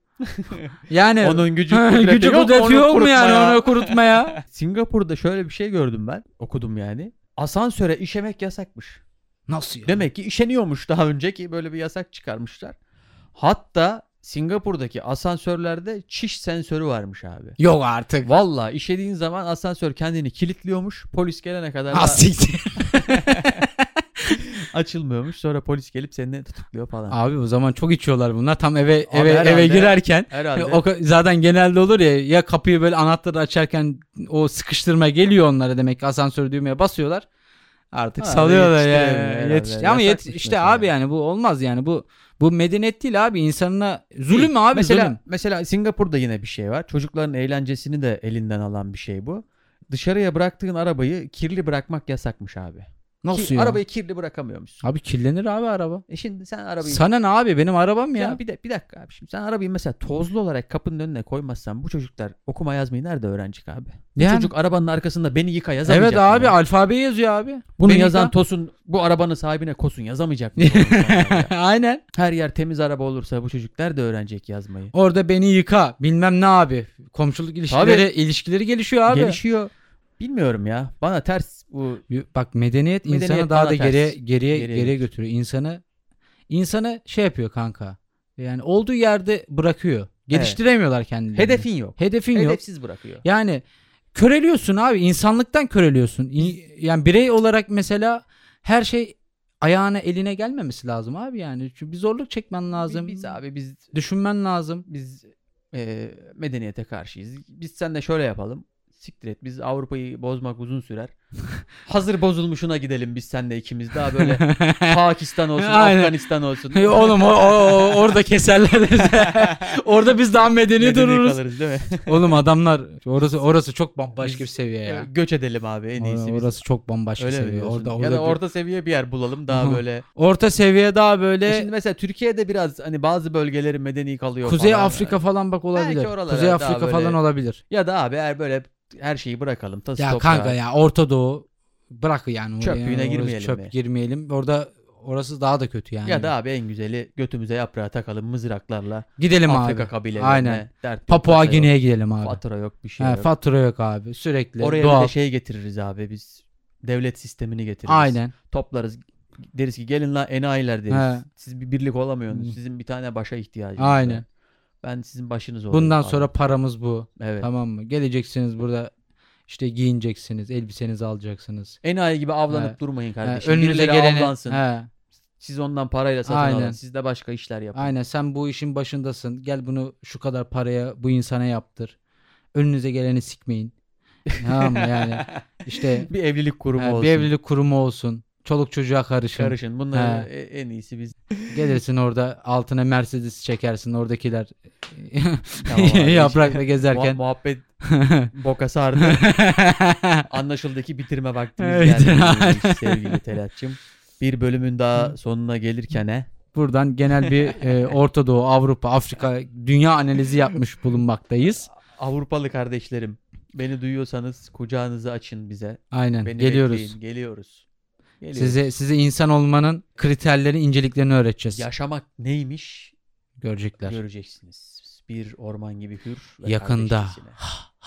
yani Onun gücü kudreti gücü yok, kudreti yok mu yani unutmaya. onu kurutmaya? Singapur'da şöyle bir şey gördüm ben. Okudum yani. Asansöre işemek yasakmış. Nasıl ya? Demek ki işeniyormuş daha önceki böyle bir yasak çıkarmışlar. Hatta Singapur'daki asansörlerde çiş sensörü varmış abi. Yok artık. Valla işediğin zaman asansör kendini kilitliyormuş. Polis gelene kadar da Ha, siktir. açılmıyormuş. Sonra polis gelip seni tutukluyor falan. Abi o zaman çok içiyorlar bunlar. Tam eve Abi eve eve herhalde- girerken Herhalde. O ka- zaten genelde olur ya ya kapıyı böyle anahtarı açarken o sıkıştırma geliyor onlara demek ki asansör düğmeye basıyorlar. Artık Ha, salıyorlar yetiştiremiyor yani. herhalde. Yetiş- ama yet- Yasakmış işte mesela. abi yani bu olmaz yani bu bu medeniyet değil abi insanına zulüm abi mesela, zulüm. Mesela Singapur'da yine bir şey var. Çocukların eğlencesini de elinden alan bir şey bu. Dışarıya bıraktığın arabayı kirli bırakmak yasakmış abi. Nasıl Ki- ya? Arabayı kirli bırakamıyormuşsun. Abi kirlenir abi araba. E şimdi sen arabayı... Sana ne abi benim arabam ya. Ya bir, de, bir dakika abi şimdi sen arabayı mesela tozlu olarak kapının önüne koymazsan bu çocuklar okuma yazmayı nerede öğrenecek abi? Bu Yani- Çocuk arabanın arkasında beni yıka yazamayacak evet mı abi ya? alfabe yazıyor abi. Bunu Beni yazan yıka- Tosun bu arabanın sahibine kosun yazamayacak mı? bu insan ya? Aynen. Her yer temiz araba olursa bu çocuk nerede öğrenecek yazmayı? Orada beni yıka bilmem ne abi. Komşuluk ilişkileri ilişkileri gelişiyor abi. Gelişiyor. Bilmiyorum ya. Bana ters bu Y- Bak medeniyet, Medeniyet insanı daha da bana ters. geriye geriye Geriye geriye götürüyor. götürüyor. İnsanı insanı şey yapıyor kanka. Yani olduğu yerde bırakıyor. Geliştiremiyorlar kendilerini. hedefin yok. hedefin yok. Hedefsiz bırakıyor. Yani köreliyorsun abi. insanlıktan köreliyorsun. İn- Yani birey olarak mesela her şey ayağına eline gelmemesi lazım abi yani. Çünkü bir zorluk çekmen lazım. Biz, biz abi biz Düşünmen lazım. biz e, medeniyete karşıyız. Biz sen de şöyle yapalım. Siktir et. Biz Avrupa'yı bozmak uzun sürer. Hazır bozulmuşuna gidelim biz sen de ikimiz daha böyle Pakistan olsun, Aynen. Afganistan olsun. Oğlum o, o- orada keserler. orada biz daha medeni Medeni dururuz. kalırız değil mi? Oğlum adamlar orası orası çok bambaşka bir seviye ya. Göç edelim abi en iyisi. Or- biz. Orası çok bambaşka Öyle mi seviye. diyorsun? Orada, ya orada da bir- orta seviye bir yer bulalım daha Aha. böyle. orta seviye daha böyle E şimdi mesela Türkiye'de biraz hani bazı bölgeleri medeni kalıyor Kuzey falan. Afrika falan bak olabilir. Belki oralara Kuzey daha Afrika böyle- falan olabilir. Ya da abi eğer böyle her şeyi bırakalım. Tası Ya toprağı. kanka ya Orta Doğu bırak yani oraya. Çöplüğüne Yani orası girmeyelim Çöp mi? girmeyelim. Orada orası daha da kötü yani. Ya da abi en güzeli götümüze yaprağı takalım mızraklarla. gidelim Afrika abi. kabilelerine. Aynen. Dert yok, Papua tasa yok, Gine'ye gidelim abi. Fatura yok bir şey He, yok. fatura yok abi. Sürekli Oraya bir doğal. de şey getiririz abi biz. Devlet sistemini getiririz. Aynen. Toplarız. Deriz ki gelin la enayiler deriz. He. Siz bir birlik olamıyorsunuz. Hı. Sizin bir tane başa ihtiyacınız var. Aynen. Ben sizin başınız olayım. Bundan falan. sonra paramız bu. evet. Tamam mı? Geleceksiniz burada işte giyineceksiniz, elbisenizi alacaksınız. Enayi gibi avlanıp He. durmayın He, kardeşim. önünüze Birileri gelene avlansın. he, Siz ondan parayla satın Aynen. alın. Siz de başka işler yapın. Aynen sen bu işin başındasın. Gel bunu şu kadar paraya bu insana yaptır. Önünüze geleni sikmeyin. tamam mı yani? İşte bir evlilik kurumu ha, olsun. bir evlilik kurumu olsun. Çoluk çocuğa karışın. Karışın. Bunların e- en iyisi biz. Gelirsin orada altına Mercedes çekersin oradakiler e, Tamam abi. yaprakla Muha- gezerken. muhabbet boka sardı. Anlaşıldı ki bitirme vaktimiz Evet, geldi aynen. sevgili Telatçım. Bir bölümün daha sonuna gelirken he. Buradan genel bir e, Orta Doğu, Avrupa, Afrika, dünya analizi yapmış bulunmaktayız. Avrupalı kardeşlerim beni duyuyorsanız kucağınızı açın bize. Aynen. Beni Geliyoruz. bekleyin, Geliyoruz. Geliyoruz. Size size insan olmanın kriterlerini, inceliklerini öğreteceğiz. Yaşamak neymiş Görecekler. göreceksiniz. Bir orman gibi hür ve Yakında. kardeşçesine.